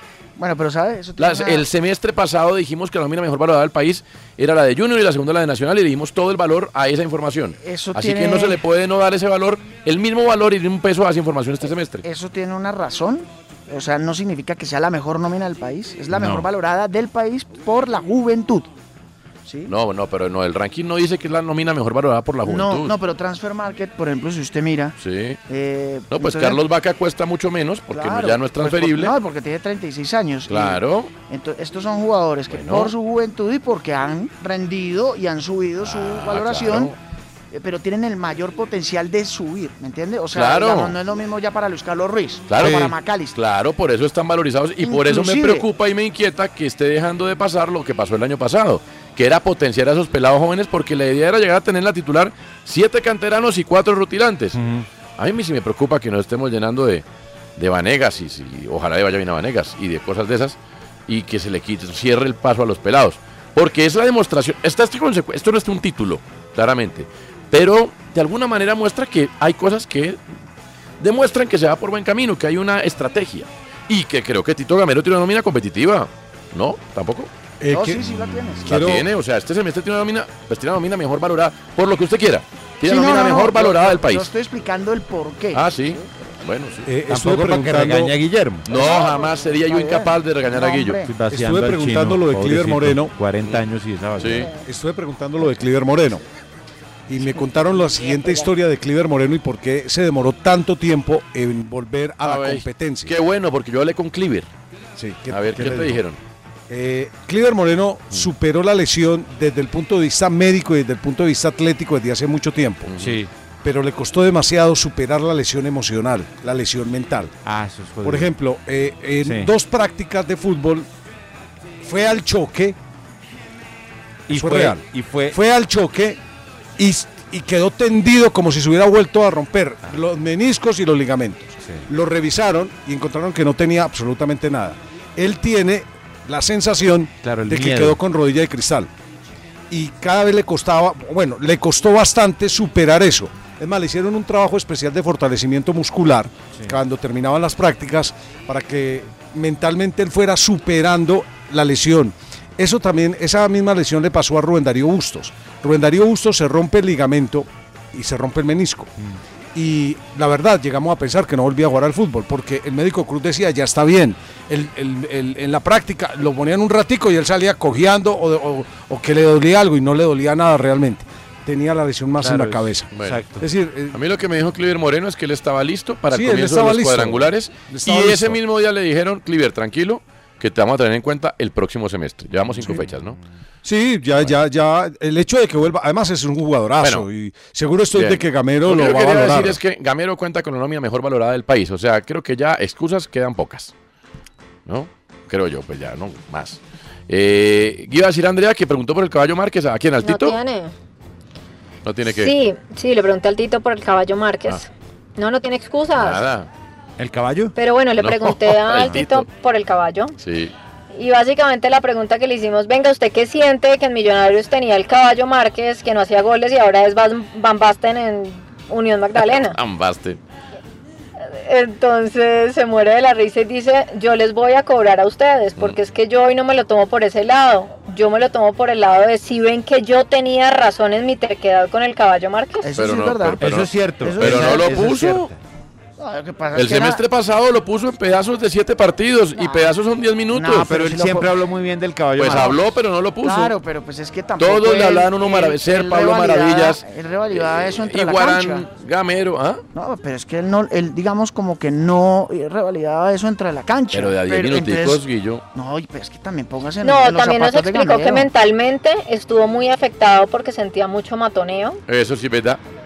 Bueno, pero ¿sabes? Eso tiene Las- una- el semestre pasado dijimos que la nómina mejor valorada del país era la de Junior y la segunda la de Nacional y le dimos todo el valor a esa información. Eso Así que tiene- no se le puede no dar ese valor, el mismo valor y un peso a esa información Eh, este semestre. Eso tiene una razón. O sea, no significa que sea la mejor nómina del país. Es la No. mejor valorada del país por la juventud. No, no, pero no, el ranking no dice que es la nómina mejor valorada por la juventud. No, no, pero Transfer Market, por ejemplo, si usted mira. Sí. eh, No, pues entonces- Carlos Vaca cuesta mucho menos porque no- Claro, ya no es pues, por- transferible. no, porque tiene 36 años. y- claro. Ento- estos son jugadores que Bueno. por su juventud y porque han rendido y han subido su Ah, valoración, eh, pero tienen el mayor potencial de subir, ¿me entiende? O sea, Claro. digamos, no es lo mismo ya para Luis Carlos Ruiz, Claro, o para Sí. Macalister. Claro, por eso están valorizados y por eso me Inclusive- preocupa y me inquieta que esté dejando de pasar lo que pasó el año pasado, que era potenciar a esos pelados jóvenes porque la idea era llegar a tener la titular siete canteranos y cuatro rutilantes. A mí sí me preocupa que nos estemos llenando de, de Vanegas y, si- ojalá le vaya bien a Vanegas y de cosas de esas y que se le quite, cierre el paso a los pelados. Porque es la demostración, esta, esta consecu- esto no es un título, claramente, pero de alguna manera muestra que hay cosas que demuestran que se va por buen camino, que hay una estrategia. Y que creo que Tito Gamero tiene una nómina competitiva. ¿No? ¿Tampoco? Eh, No, que- sí, sí la tienes. Quiero- La tiene, o sea, este semestre tiene una nómina, pues tiene una nómina mejor valorada, por lo que usted quiera. Tiene Sí, la no, nómina no, no, mejor yo- valorada yo- del Yo país. estoy explicando el por qué. Ah, sí. Bueno, sí. Eh, estuve Tampoco para que preguntando- regañe a Guillermo. No, jamás sería yo Está bien. incapaz de regañar a No, Guillo. hombre. Estuve preguntando lo de Cliver Moreno. 40 años y esa basura. Estuve preguntando lo de Cliver Moreno. Y me contaron la siguiente historia de Cliver Moreno y por qué se demoró tanto tiempo en volver a A la ver, competencia. Qué bueno, porque yo hablé con Cliver. Sí, a ver, ¿qué, qué le te dijo? dijeron? Eh, Cliver Moreno superó la lesión desde el punto de vista médico y desde el punto de vista atlético desde hace mucho tiempo. Sí. Pero le costó demasiado superar la lesión emocional, la lesión mental. Ah, eso es jodido. Por ejemplo, eh, en Sí. dos prácticas de fútbol fue al choque Y eso es fue- real. y fue- al choque y, s- y quedó tendido como si se hubiera vuelto a romper los meniscos y los ligamentos. Lo revisaron y encontraron que no tenía absolutamente nada. Él tiene la sensación Claro, el de que miedo. quedó con rodilla de cristal. Y cada vez le costaba, bueno, le costó bastante superar eso. Es más, le hicieron un trabajo especial de fortalecimiento muscular cuando terminaban las prácticas para que mentalmente él fuera superando la lesión. Eso también, esa misma lesión le pasó a Rubén Darío Bustos. Rubén Darío Bustos se rompe el ligamento y se rompe el menisco. mm. Y la verdad, llegamos a pensar que no volvía a jugar al fútbol, porque el médico Cruz decía, ya está bien. El- el- el- en la práctica lo ponían un ratico y él salía cojeando o, o- o que le dolía algo y no le dolía nada realmente. Tenía la lesión más Claro, en es- la cabeza. bueno. Es decir, eh, a mí lo que me dijo Cliver Moreno es que él estaba listo para Sí, el él comienzo de estaba los listo. cuadrangulares. Él Y estaba ese listo. mismo día le dijeron, Cliver, tranquilo, que te vamos a tener en cuenta el próximo semestre. Llevamos cinco fechas, ¿no? sí, ya, ya, ya, el hecho de que vuelva, además es un jugadorazo Bueno. y seguro estoy Bien. de que Gamero que lo va a quería valorar. decir es que Gamero cuenta con la nómina mejor valorada del país. O sea, creo que ya excusas quedan pocas. ¿No? Creo yo, pues ya, no más. Eh, iba a decir Andrea que preguntó por el caballo Márquez. ¿A quién? ¿Al No Tito? tiene. No tiene que. Sí, sí, le pregunté al Tito por el caballo Márquez. No, no tiene excusas. Ah. Nada. ¿El caballo? Pero bueno, le No, pregunté el al Tito por el caballo. Sí. Y básicamente la pregunta que le hicimos, venga, ¿usted qué siente que en Millonarios tenía el caballo Márquez, que no hacía goles y ahora es Van Van Basten en Unión Magdalena? Ambaste. Entonces se muere de la risa y dice, yo les voy a cobrar a ustedes, porque es que yo hoy no me lo tomo por ese lado, yo me lo tomo por el lado de si ven que yo tenía razón en mi terquedad con el caballo Márquez. Eso sí es verdad. Eso es cierto. Eso Pero es no verdad. lo Eso es puso. No, lo que pasa El es que era- semestre pasado lo puso en pedazos de siete partidos y pedazos son 10 minutos. No, pero Pero él si lo siempre po- habló muy bien del caballo. Pues Maravilla. habló, pero no lo puso. Claro, pero pues es que tampoco. Todos le él- hablaban uno él- maravillar, él Pablo revalidaba- Maravillas. eh, Él revalidaba eso entre y la Guarán cancha. Gamero, ¿ah? No, pero es que él no, él digamos como que no eh, revalidaba eso entre la cancha. Pero de a 10 entonces- minuticos, Guillo. No, y pues es que también póngase en, No, en los también nos zapatos de explicó que Gamero. mentalmente estuvo muy afectado porque sentía mucho matoneo. Eso sí, ¿verdad?